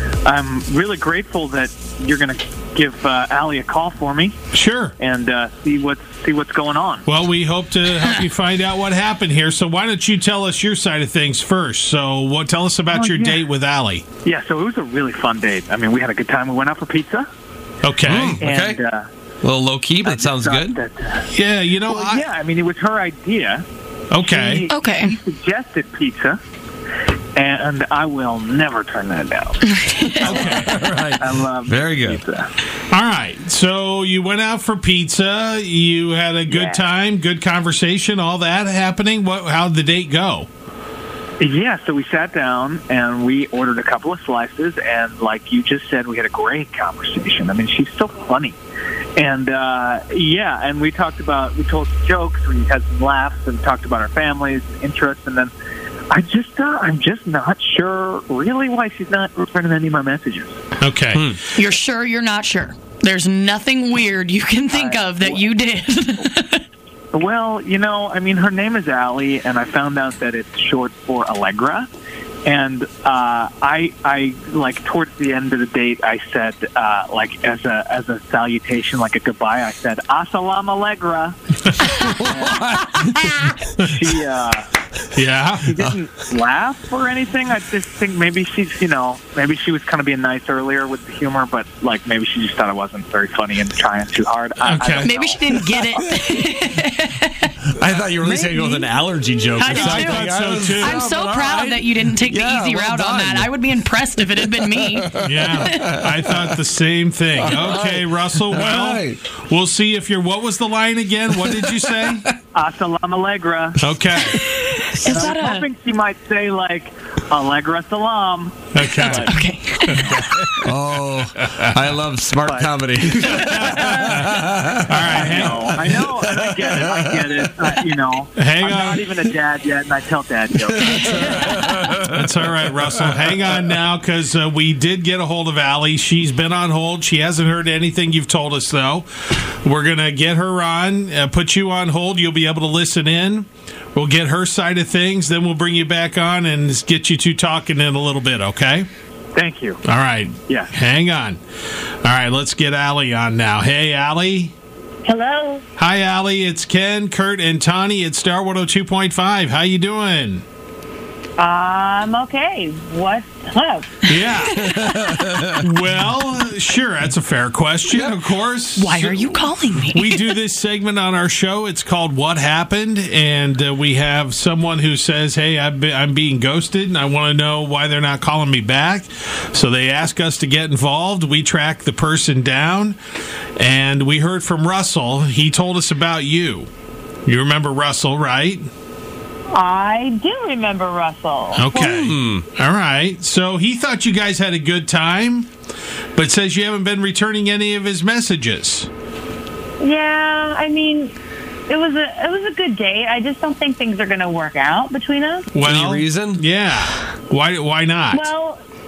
I'm really grateful that you're gonna give uh, Allie a call for me Sure. and uh, see what's see what's going on. Well, we hope to help you find out what happened here. So why don't you tell us your side of things first? So what? Tell us about Oh, your yeah. date with Allie. Yeah, so it was a really fun date. I mean, we had a good time. We went out for pizza, Okay. and uh, A little low key, but I it sounds thought good. That, uh, Yeah. You know. well, I, yeah, I mean, it was her idea. Okay. She Okay. suggested pizza, and I will never turn that down. right. I love Very good. pizza. All right. So you went out for pizza. You had a good Yeah. time, good conversation, all that happening. What? How'd the date go? Yeah, so we sat down and we ordered a couple of slices, and like you just said, we had a great conversation. I mean, she's so funny, and uh, yeah, and we talked about we told some jokes, we had some laughs, and talked about our families, and interests, and then I just uh, I'm just not sure really why she's not returning any of my messages. Okay. Hmm. You're sure you're not sure. There's nothing weird you can think of that you did. Well, you know, I mean, her name is Allie, and I found out that it's short for Allegra. And uh, I, I like towards the end of the date, I said uh, like as a as a salutation, like a goodbye. I said "Assalam Allegra." she uh, Yeah. she didn't laugh or anything. I just think maybe she's you know maybe she was kind of being nice earlier with the humor, but like maybe she just thought I wasn't very funny and trying too hard. I- I Okay. don't know. Maybe she didn't get it. I thought you were at least going to go with an allergy joke. I or did something. too. I thought so, too. I'm so All proud right. that you didn't take the Yeah, easy well route on done. that. I would be impressed if it had been me. Yeah. I thought the same thing. Okay, Russell. Well, right. we'll see if you're. What was the line again? What did you say? Assalam Allegra. Okay. Is I that was a hoping she might say like Allegra Salam. Okay. okay? Oh, I love smart comedy. All right. Hang, I know, and I get it. I get it. I, you know, Hang I'm on. not even a dad yet, and I tell dad jokes. That's all right, Russell. Hang on now, because uh, we did get a hold of Allie. She's been on hold. She hasn't heard anything you've told us, though. We're going to get her on, uh, put you on hold. You'll be able to listen in. We'll get her side of things. Then we'll bring you back on and get you two talking in a little bit, okay? Thank you. All right. Yeah. Hang on. All right, let's get Allie on now. Hey, Allie. Hello. Hi, Allie. It's Ken, Kurt, and Tawny at Star 102.5. How you doing? I'm Um, okay. What's up? Yeah. well, sure, that's a fair question, of course. Why are you calling me? We do this segment on our show. It's called What Happened, and uh, we have someone who says, "Hey, I've been, I'm being ghosted, and I want to know why they're not calling me back." So they ask us to get involved. We track the person down, and we heard from Russell. He told us about you. You remember Russell, right? I do remember Russell. Okay. Hmm. All right. So he thought you guys had a good time, but says you haven't been returning any of his messages. Yeah, I mean, it was a it was a good date. I just don't think things are going to work out between us. Well, reason? Yeah. Why? Why not? Well,